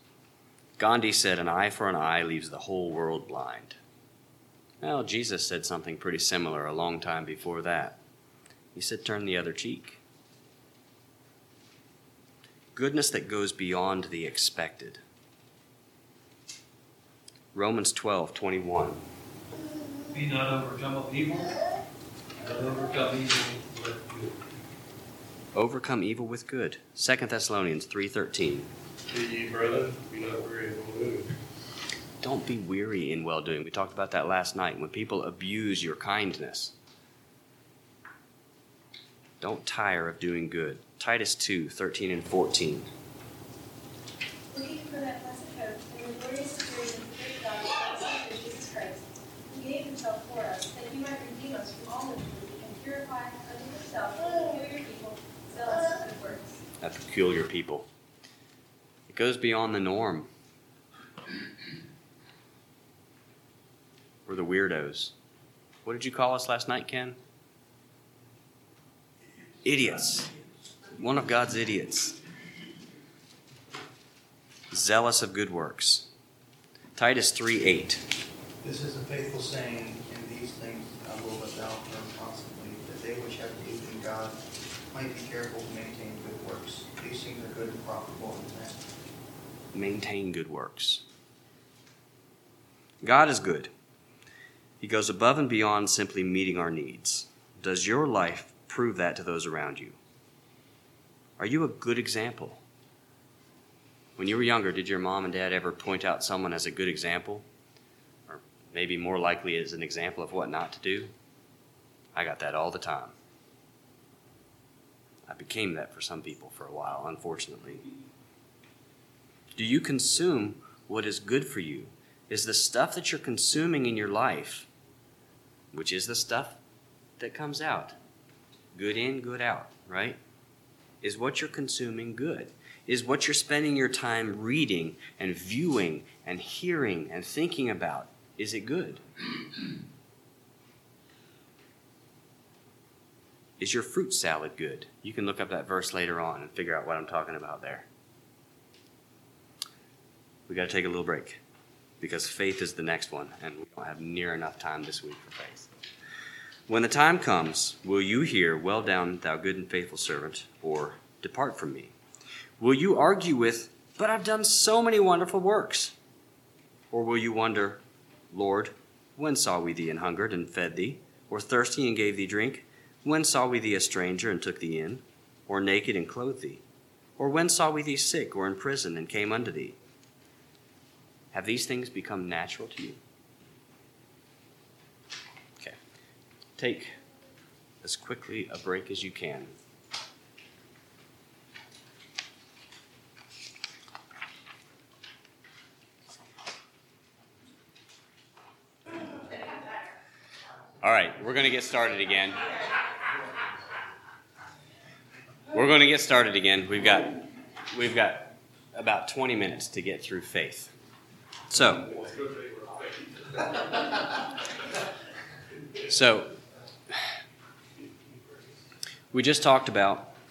Gandhi said, An eye for an eye leaves the whole world blind. Well, Jesus said something pretty similar a long time before that. He said, Turn the other cheek. Goodness that goes beyond the expected. Romans 12, 21. Be not overcome of evil, overcome evil with good. Overcome evil with good. 2 Thessalonians 3:13. Be ye brethren, be not weary in well doing. Don't be weary in well doing. We talked about that last night. When people abuse your kindness, don't tire of doing good. Titus 2 13 and 14. Looking for that blessed hope and the glorious appearing of the great God and Savior Jesus Christ, who gave himself for us, that he might redeem us from all iniquity and purify unto himself a peculiar people, zealous of good works. Peculiar people. It goes beyond the norm. We're the weirdos. What did you call us last night, Ken? Idiots. One of God's idiots. Zealous of good works. Titus 3 8. This is a faithful saying, in these things I will let them constantly, that they which have believed in God might be careful to maintain things are good and profitable. Maintain good works. God is good. He goes above and beyond simply meeting our needs. Does your life prove that to those around you? Are you a good example? When you were younger, did your mom and dad ever point out someone as a good example? Or maybe more likely as an example of what not to do? I got that all the time. I became that for some people for a while, unfortunately. Do you consume what is good for you? Is the stuff that you're consuming in your life, which is the stuff that comes out, good in, good out, right? Is what you're consuming good? Is what you're spending your time reading and viewing and hearing and thinking about, is it good? Is your fruit salad good? You can look up that verse later on and figure out what I'm talking about there. We got to take a little break because faith is the next one, and we don't have near enough time this week for faith. When the time comes, will you hear, Well done, thou good and faithful servant, or Depart from me? Will you argue with, But I've done so many wonderful works? Or will you wonder, Lord, when saw we thee and hungered and fed thee, or thirsty and gave thee drink? When saw we thee a stranger and took thee in, or naked and clothed thee? Or when saw we thee sick or in prison and came unto thee? Have these things become natural to you? Okay. Take as quickly a break as you can. All right, we're going to get started again. We're going to get started again. We've got we've got about 20 minutes to get through faith. So, so we just talked about